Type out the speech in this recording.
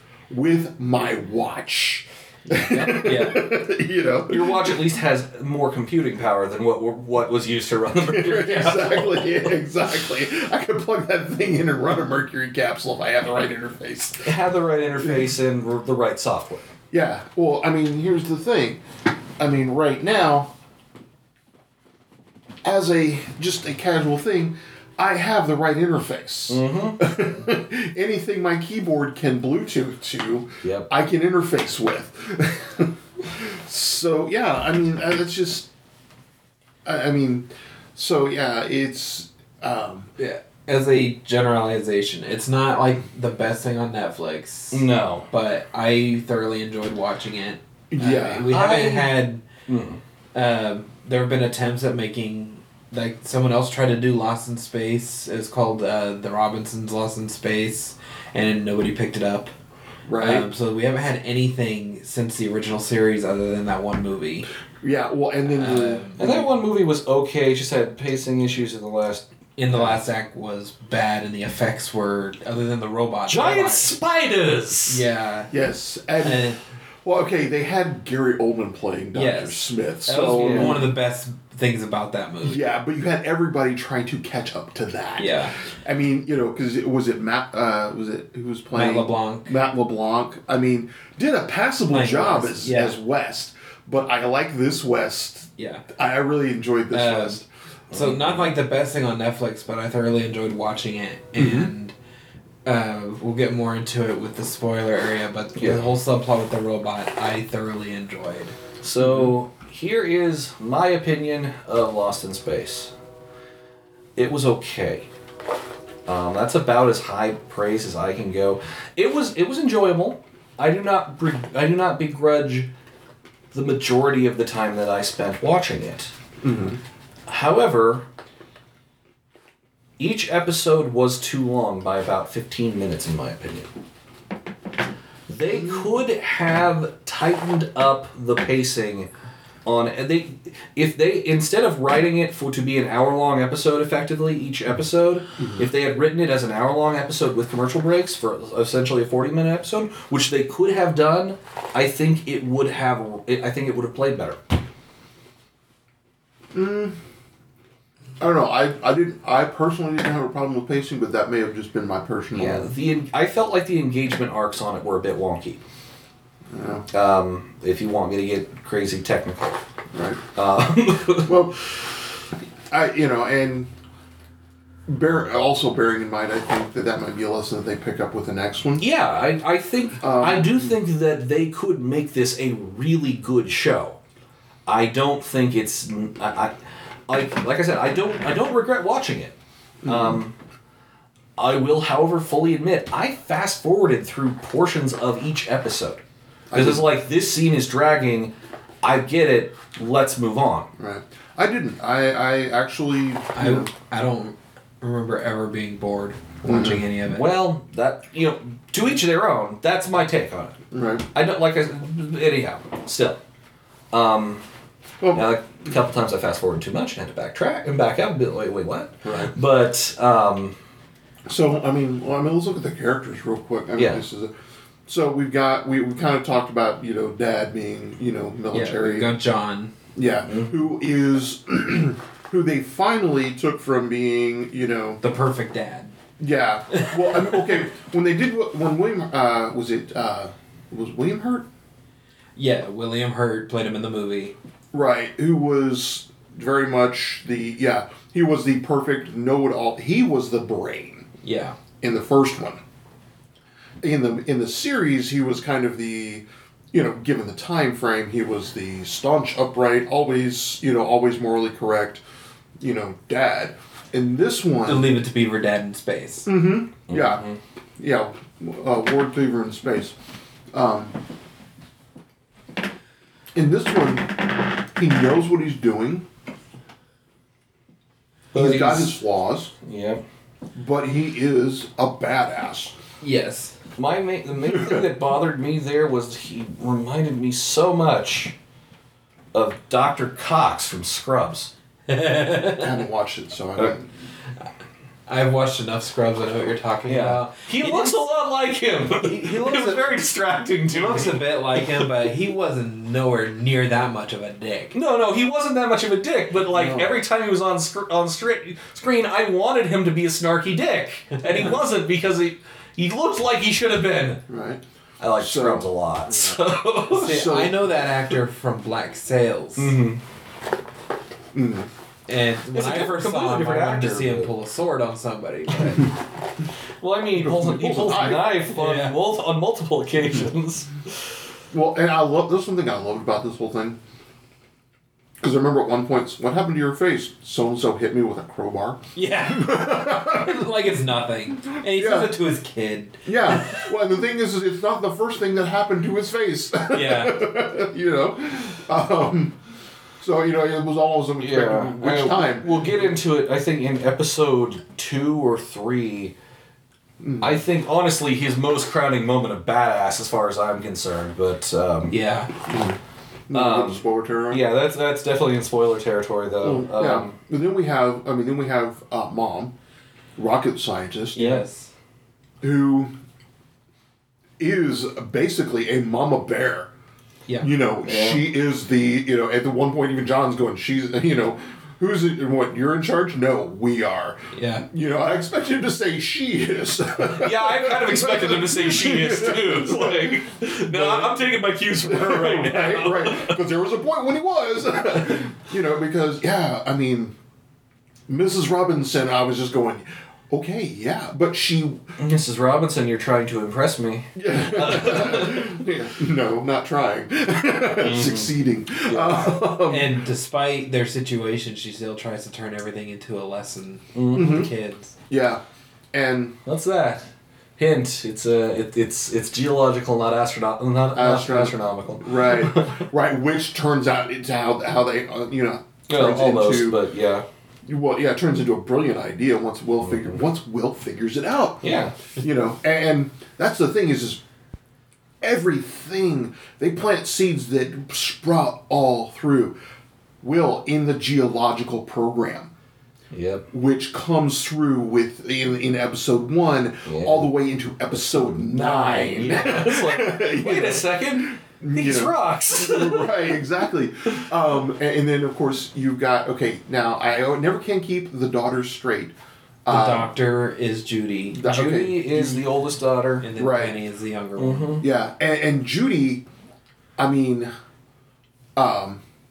with my watch. Yeah. you know, Your watch at least has more computing power than what what was used to run the Mercury. exactly, exactly. I could plug that thing in and run a Mercury capsule if I had the right interface. It had the right interface and r- the right software. Yeah. Well, I mean, here's the thing. I mean, right now, as a just a casual thing, I have the right interface. Mm-hmm. Anything my keyboard can Bluetooth to, Yep. I can interface with. so yeah, I mean, uh, that's just. I, I mean, so yeah, it's. Um, yeah. As a generalization, it's not like the best thing on Netflix, Mm. No. but I thoroughly enjoyed watching it. Uh, Yeah. Hmm. we haven't I- had. Um, there have been attempts at making like someone else tried to do Lost in Space. It's called uh, the Robinsons Lost in Space, and nobody picked it up. right. Um, so we haven't had anything since the original series other than that one movie. yeah. Well, and then the, Um, And that one movie was okay, it just had pacing issues in the last. In the last act was bad, and the effects were other than the robot. robot- spiders! Yeah. yes, And and well, okay, they had Gary Oldman playing Doctor Yes. Smith. that so was yeah. one of the best things about that movie. Yeah, but you had everybody trying to catch up to that. Yeah. I mean, you know, because it was it Matt? Uh, was it who was playing LeBlanc. Matt LeBlanc. I mean, did a passable Playing job West, as yeah. as West, but I like this West. Yeah. I I really enjoyed this Um, West. So not like the best thing on Netflix, but I thoroughly enjoyed watching it, Mm-hmm. and uh, we'll get more into it with the spoiler area. But Yeah. the whole subplot with the robot, I thoroughly enjoyed. So, here is my opinion of Lost in Space it was okay. Um, that's about as high praise as I can go. It was it was enjoyable. I do not beg- I do not begrudge the majority of the time that I spent watching it. However, each episode was too long by about 15 minutes, in my opinion. They could have tightened up the pacing on and they if they instead of writing it for to be an hour long episode effectively each episode if they had written it as an hour long episode with commercial breaks for essentially a 40 minute episode which they could have done i think it would have it, i think it would have played better I don't know. I, I didn't. I personally didn't have a problem with pacing, but that may have just been my personal. yeah the en- i felt like the engagement arcs on it were a bit wonky Yeah. um, if you want me to get crazy technical Right. uh, Well, I you know, and bear also bearing in mind, I think that that might be a lesson that they pick up with the next one. Yeah, I, I think Um, I do think that they could make this a really good show. I don't think it's I, I like like I said I don't I don't regret watching it. Um, I will, however, fully admit I fast forwarded through portions of each episode because it's like this scene is dragging. I get it. Let's move on. Right. I didn't. I I actually. you know, I, I don't remember ever being bored Mm. watching any of it. Well, that you know, to each their own. That's my take on it. right. I don't like I s- anyhow. Still. Well, Now, like, a couple times I fast forward too much and had to backtrack and back out. and be like, Wait, wait, what? Right. But um, So I mean, well, I mean, let's look at the characters real quick. I mean, Yeah. this is a, so we've got we, we kind of talked about you know dad being you know yeah, Mm-hmm. military we got John. yeah who is who they finally took from being you know the perfect dad. yeah well I mean, okay when they did what when William uh, was it uh, was William Hurt Yeah, William Hurt played him in the movie. right who was very much the yeah he was the perfect know it all he was the brain Yeah. in the first one. In the in the series, he was kind of the, you know, given the time frame, he was the staunch, upright, always you know, always morally correct, you know, dad. In this The one, Leave It to Beaver dad in Mm. space. Mm-hmm. Mm-hmm. yeah, yeah, uh, Ward Cleaver in space. Um, in this one, he knows what he's doing. But he's got he's- his flaws, yeah, but he is a badass. Yes. my main the main thing that bothered me there was he reminded me so much of Doctor Cox from Scrubs. I haven't watched it, so I don't. I've watched enough Scrubs. I know what you're talking about. he, looks a lot like him. He- he looks it was a- very distracting He to looks me. a bit like him, but he wasn't nowhere near that much of a dick. No, no, he wasn't that much of a dick, but like No. every time he was on sc- on stri- screen, I wanted him to be a snarky dick, and he wasn't because he he looked like he should have been. Right. I like So- Scrubs a lot. So Mm-hmm. See, So- I know that actor from Black Sails, Mm-hmm. Mm. and when It's a I different- first completely saw him, I different wanted to actor, see him but- pull a sword on somebody. But Well, I mean, he pulls, he pulls a knife on, Yeah. mul- on multiple occasions. Well, and I love that's one thing I loved about this whole thing. Because I remember at one point, what happened to your face? So and so hit me with a crowbar. yeah, like it's nothing, and he Yeah. says it to his kid. Yeah. well, and the thing is, is it's not the first thing that happened to his face. Yeah, you know. Um, so you know, it was almost unexpected. Which I- time? We'll get into it, I think, in episode two or three. I think, honestly, his most crowning moment of badass, as far as I'm concerned. But um, yeah. um, spoiler terror. yeah, that's that's definitely in spoiler territory, though. Um, yeah. Um, And then we have, I mean, then we have uh, mom, rocket scientist, Yes. who is basically a mama bear. Yeah. you know Yeah. she is the you know at the one point even john's going she's you know who's it what you're in charge no we are yeah. you know i expect him to say she is yeah. I kind of expected him to say she is too. It's like, no, I'm, I'm taking my cues from her right now. right right because there was a point when he was you know because yeah i mean mrs robinson i was just going okay yeah but she Mrs. Robinson, you're trying to impress me. no not trying Mm-hmm. succeeding Uh, Um, And despite their situation, she still tries to turn everything into a lesson for the kids. yeah and What's that? Hint: It's a it, it's it's geological, not astrono- not, not Astro- astronomical. Right, right. Which turns out it's how how they uh, you know Well, turns almost, into but yeah, well yeah it turns into a brilliant idea once Will figure once Will figures it out. Mm-hmm. yeah. you know, and, and that's the thing is is everything. They plant seeds that sprout all through. Will in the geological program Yep. which comes through with in, in episode one Yeah. all the way into episode nine. Yeah, it's like, wait a second. These You know. rocks. right, exactly. Um, and, and then of course you've got okay. Now I never can keep the daughters straight. The doctor is Judy, That- okay. Judy is Uh, the oldest daughter. and then right. Penny is the younger one. Yeah, and, and Judy, I mean, um,